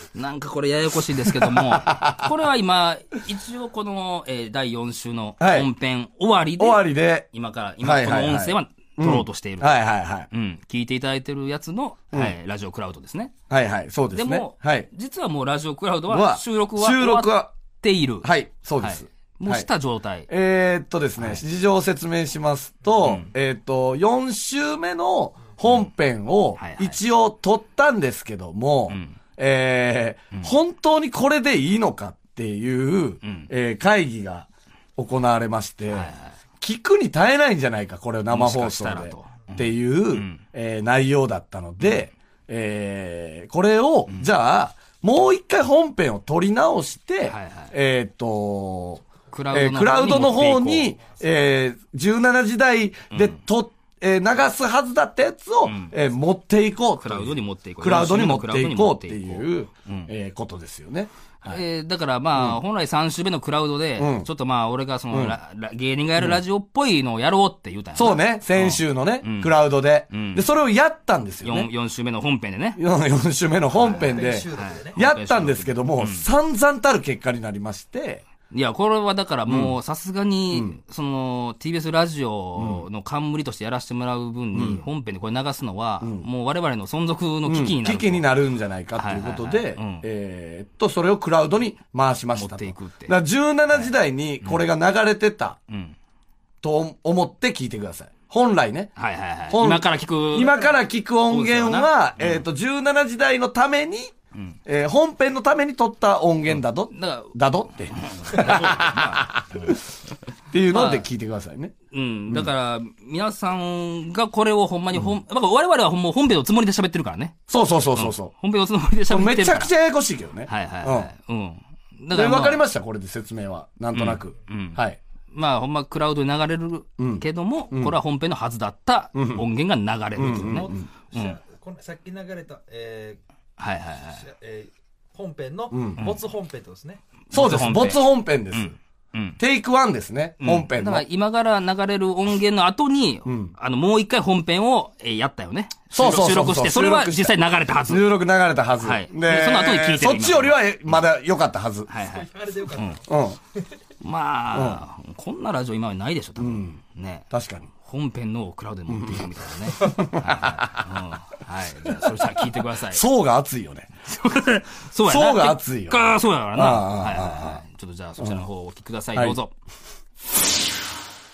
なんかこれややこしいですけど も、これは今、一応この、えー第4週のはい本編終わりで、終わりで。今から、今この音声は撮ろうとしている。はいはいはい。うん。聞いていただいてるやつの、はい、ラジオクラウドですね。はいはい。そうでですねも。、はい。実はもうラジオクラウドはは収録は収録終わっは、ている。はい、そうですはい。もうした状態。えーっとですね、事情を説明しますと、えーっと、4週目の本編をはいはい一応撮ったんですけども、えー本当にこれでいいのかっていう、えー会議が行われまして、聞くに耐えないんじゃないか、これを生放もし送かしでたらと。っていう、えー内容だったので、えーこれを、じゃあ、もう一回本編を撮り直して、はいはいえーっと、クえークラウドの持方にっていこ、えー17時台でと、えー流すはずだったやつを、えー持っていこうクラウドに持っていこうクラウドに持っていこうってクラウドにい持う、えーことですよね。う、えーだからまあ、本来3週目のクラウドで、うんちょっとまあ、俺がその、ララ芸人がやるラジオっぽいのをやろうって言うたんやなそうね、先週のね、んクラウドで、んで、それをやったんですよ4、ね。 4週目の本編でね。 4週目の本編で、収録でね。やったんですけども、散々たる結果になりまして、いや、これはだからもう、さすがに、その、TBS ラジオの冠としてやらせてもらう分に、本編でこれ流すのは、もう我々の存続の危機になる危と。機になるんじゃないかということはいはいではいうん、えーっと、それをクラウドに回しまし持たっと。ていくってだから17時代にこれが流れてたうん。と思って聞いてください。本来ね。はいはいはい。本今から聞く。今から聞く音源音声はは、えっと、17時代のために、えー本編のために撮った音源だど、だからだどって。 っていうので聞いてくださいね。うん。だから、皆さんがこれをほんまに本、まあ我々はほんま本編のつもりで喋ってるからね。そうそうそうそうそ本編のつもりでう。喋って めるちかゃら。くちゃややこしいけどね。はいはいはい。うん。だで、まあわかりましたこれで説明は。なんとなく。はい。まあほんまクラウドに流れるけども、これは本編のはずだった音源が流れるというね。しこのさっき流れた、えはいはいはい。ーしえー本編の、没本編ってことですね。そうです。没本編没本編です。うんテイクワンですね。本編だのから。今から流れる音源の後に、あの、もう一回本編を、えーやったよね。そうそうそう収録収録して、それは収録した実際流れたはず。入力流れたはず。はいでその後に聞いてるそっちよりはえまだ良かったはず。はいはい。あれでよかった。うん。まあ、こんなラジオ今までないでしょ、多分。ね。確かに。本編のクラウドに持っていくみたいなね。はいはいうんはい。じゃあ、それじゃあ聞いてください。 層が厚いよね。そうやな。層が熱いよ結果そうやからな。ああああはいはいはい。ちょっとじゃあ、そちらの方をお聞きください。はいどうぞ。